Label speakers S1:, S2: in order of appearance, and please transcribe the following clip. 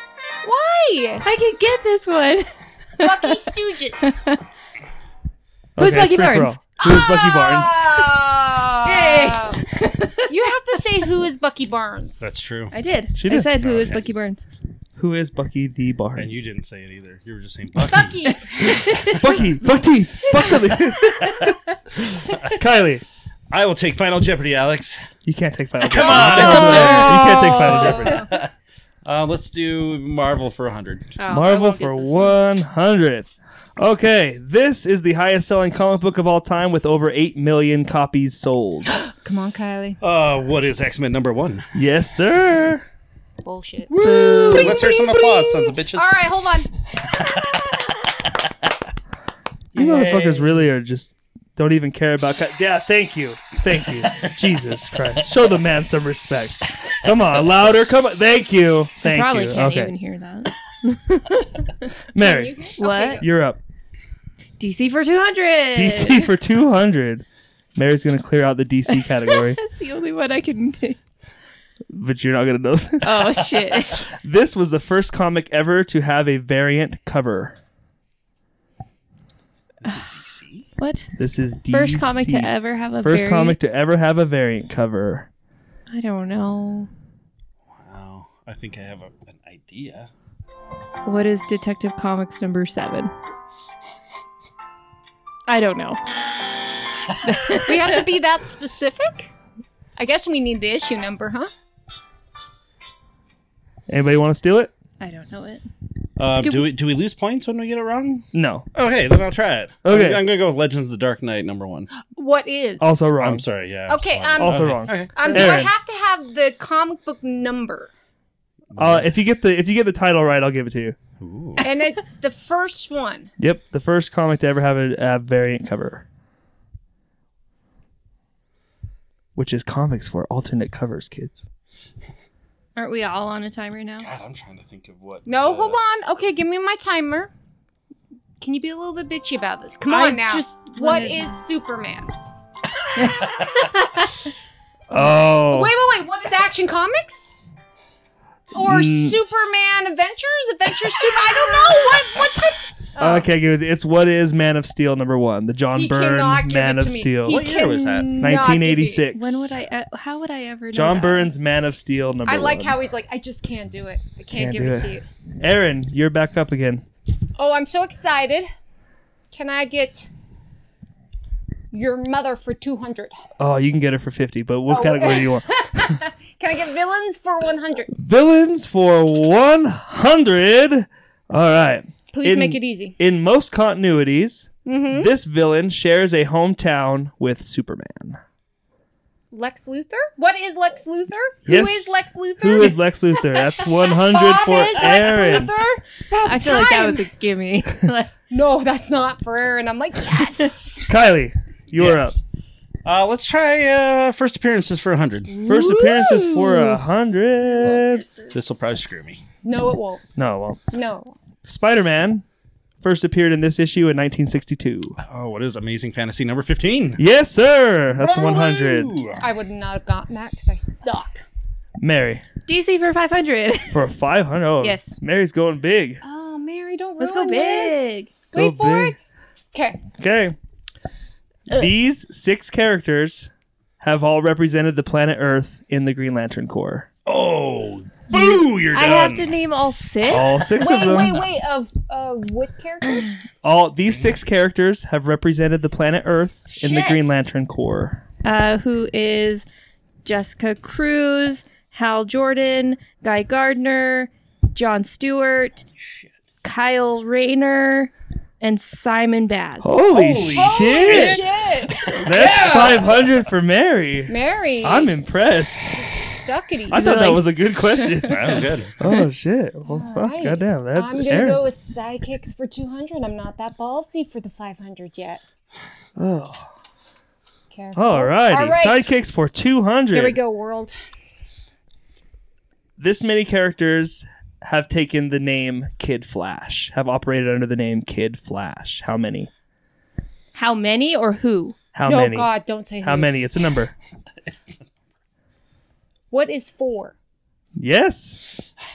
S1: Why?
S2: I can get this one.
S1: Bucky Stooges.
S2: Who's
S3: it's
S2: Bucky
S3: free for
S2: Barnes? Ah!
S3: all. Who's Bucky Barnes?
S1: Barnes? Hey! Ah! you have to say who is Bucky Barnes.
S4: That's true.
S2: I did.
S3: She
S2: I
S3: did.
S2: said who
S4: Oh,
S2: is
S4: okay.
S2: Bucky Burns.
S3: Who is Bucky the Barnes?
S4: And you didn't say it either. You were just saying Bucky.
S1: Bucky.
S3: Bucky, Bucky, Buck something. Kylie,
S4: I will take Final Jeopardy, Alex.
S3: you can't take Final
S4: Come
S3: Jeopardy.
S4: on, it's up there.
S3: You can't take Final Jeopardy.
S5: Oh,
S3: Oh.
S4: Uh, let's do Marvel for 100.
S3: Marvel for 100. Okay, this is the highest selling comic book of all time with over 8 million copies sold.
S1: Come on, Kylie.
S4: Uh, what is X Men number one?
S3: yes, sir.
S1: Bullshit.
S4: Woo! Let's hear some applause, sons of bitches.
S1: All right, hold on.
S3: You motherfuckers really are just don't even care about. Co- yeah, thank you, thank you. Jesus Christ, show the man some respect. Come on, louder. Come on. Thank you, thank
S2: Probably
S3: you.
S2: can't
S3: okay,
S2: even hear that.
S3: Mary,
S2: What?
S3: you? are up.
S2: DC for 200.
S3: DC for two hundred. Mary's gonna clear out the DC category,
S2: That's the only one I can do.
S3: but you're not gonna know this.
S2: Oh, shit.
S3: This was the first comic ever to have a variant cover.
S2: what?
S3: This is DC.
S2: First comic to ever have a
S3: First
S2: variant-
S3: comic to ever have a variant cover.
S2: I don't know.
S4: Wow, I think I have a, an idea.
S2: What is Detective Comics number seven? I don't know.
S1: We have to be that specific? I guess we need the issue number, huh?
S3: Anybody want to steal it?
S2: I don't know it.
S4: Um,
S1: Do
S4: do, we do we lose points when we get it wrong?
S3: No.
S4: Okay, Oh, then I'll try it. I'm-
S3: Okay.
S4: I'm, gonna go with Legends of the Dark Knight number one.
S1: What is?
S3: Also wrong.
S4: I'm sorry. Yeah. I'm
S1: Okay,
S4: sorry.
S1: um,
S3: Also wrong.
S4: Okay.
S1: um, do I
S3: Aaron.
S1: have to have the comic book number?
S3: Uh, if you get the if you get the title right, I'll give it to you.
S4: Ooh.
S1: And it's the first one.
S3: Yep, the first comic to ever have a, a variant cover, which is comics for alternate covers, kids.
S2: Aren't we all on a timer now?
S4: God, I'm trying to think of what.
S1: No,
S4: uh,
S1: hold on. Okay, give me my timer. Can you be a little bit bitchy about this? Come
S2: I
S1: on now.
S2: just
S1: what
S2: wanted-
S1: is Superman?
S3: Oh,
S1: Wait, wait, wait. What is Action Comics? Or
S3: Mm.
S1: Superman Adventures? Adventures Super? I don't know. What what type?
S3: I can't give it. It's what is Man of Steel number one, the John
S1: He
S3: Byrne
S1: cannot give
S3: Man
S1: it
S3: of
S1: to me.
S3: Steel,
S1: He
S4: What year was that?
S1: cannot give me-
S3: 1986.
S2: When would I? e- how would I ever? Know
S3: John
S2: that?
S3: Byrne's Man of Steel number
S1: I like
S3: one.
S1: how he's like, I just can't do it. I
S3: Can't
S1: can't, give
S3: do
S1: it
S3: it.
S1: to you.
S3: Aaron, you're back up again.
S1: Oh, I'm so excited. Can I get your mother for 200?
S3: Oh, you can get it for 50, but what
S1: Oh.
S3: category do you want?
S1: Can I get villains for 100?
S3: Villains for 100. All right.
S1: Please
S3: In-
S1: make it easy.
S3: In most continuities,
S1: Mm-hmm.
S3: this villain shares a hometown with Superman.
S1: Lex Luthor? What is Lex Luthor?
S3: Yes.
S1: Who is Lex Luthor?
S3: Who is Lex Luthor? That's 100
S1: Bob
S3: for
S1: is Lex
S3: Aaron.
S1: Luthor?
S2: I feel like that was a gimme. Like,
S1: No, that's not for Aaron. I'm like, yes.
S3: Kylie, you're
S4: yes. Uh, let's try uh, first appearances for 100.
S3: up. First appearances for 100.
S4: This will probably screw me.
S1: no, it won't.
S3: No, well,
S1: No.
S3: Spider Man first appeared in this issue in 1962.
S4: Oh, what is Amazing Fantasy number 15?
S3: Yes, sir. That's 100.
S4: Ooh.
S1: I would not have gotten that because I suck.
S3: Mary,
S2: DC for 500.
S3: for 500. Oh,
S2: Yes.
S3: Mary's going big.
S1: Oh, Mary, don't
S2: Let's go
S1: ruin this.
S2: big.
S3: Go
S1: Wait for
S3: big.
S1: it. Uh. Okay.
S3: Okay. These six characters have all represented the planet Earth in the Green Lantern Corps.
S4: Oh, boo, you're
S2: I
S4: done.
S2: have to name all six.
S3: All six of
S1: Wait,
S3: them.
S1: wait, wait. Of uh, what characters?
S3: All these six characters have represented the planet Earth in the
S1: Shit.
S3: Green Lantern Corps.
S2: uh, who is Jessica Cruz, Hal Jordan, Guy Gardner, John Stewart, Kyle Rayner, and Simon Baz.
S4: Holy
S3: Holy, shit.
S1: Shit.
S3: That's 500 for Mary.
S1: Mary.
S3: I'm impressed.
S1: Suckity.
S3: I thought that was a good question.
S4: That was good.
S3: oh shit. Well, fuck.
S1: right.
S3: Goddamn. That's
S1: I'm gonna
S3: Aaron.
S1: go with sidekicks for 200. I'm not that ballsy for the 500 yet.
S3: oh.
S1: Careful.
S3: All righty.
S1: All right.
S3: Sidekicks for 200.
S1: Here we go, world.
S3: this many characters have taken the name Kid Flash, have operated under the name Kid Flash. How many?
S2: How many or who?
S3: How
S1: no,
S3: many?
S1: God, don't say
S3: How
S1: who.
S3: many? It's a number.
S1: What is four?
S3: Yes.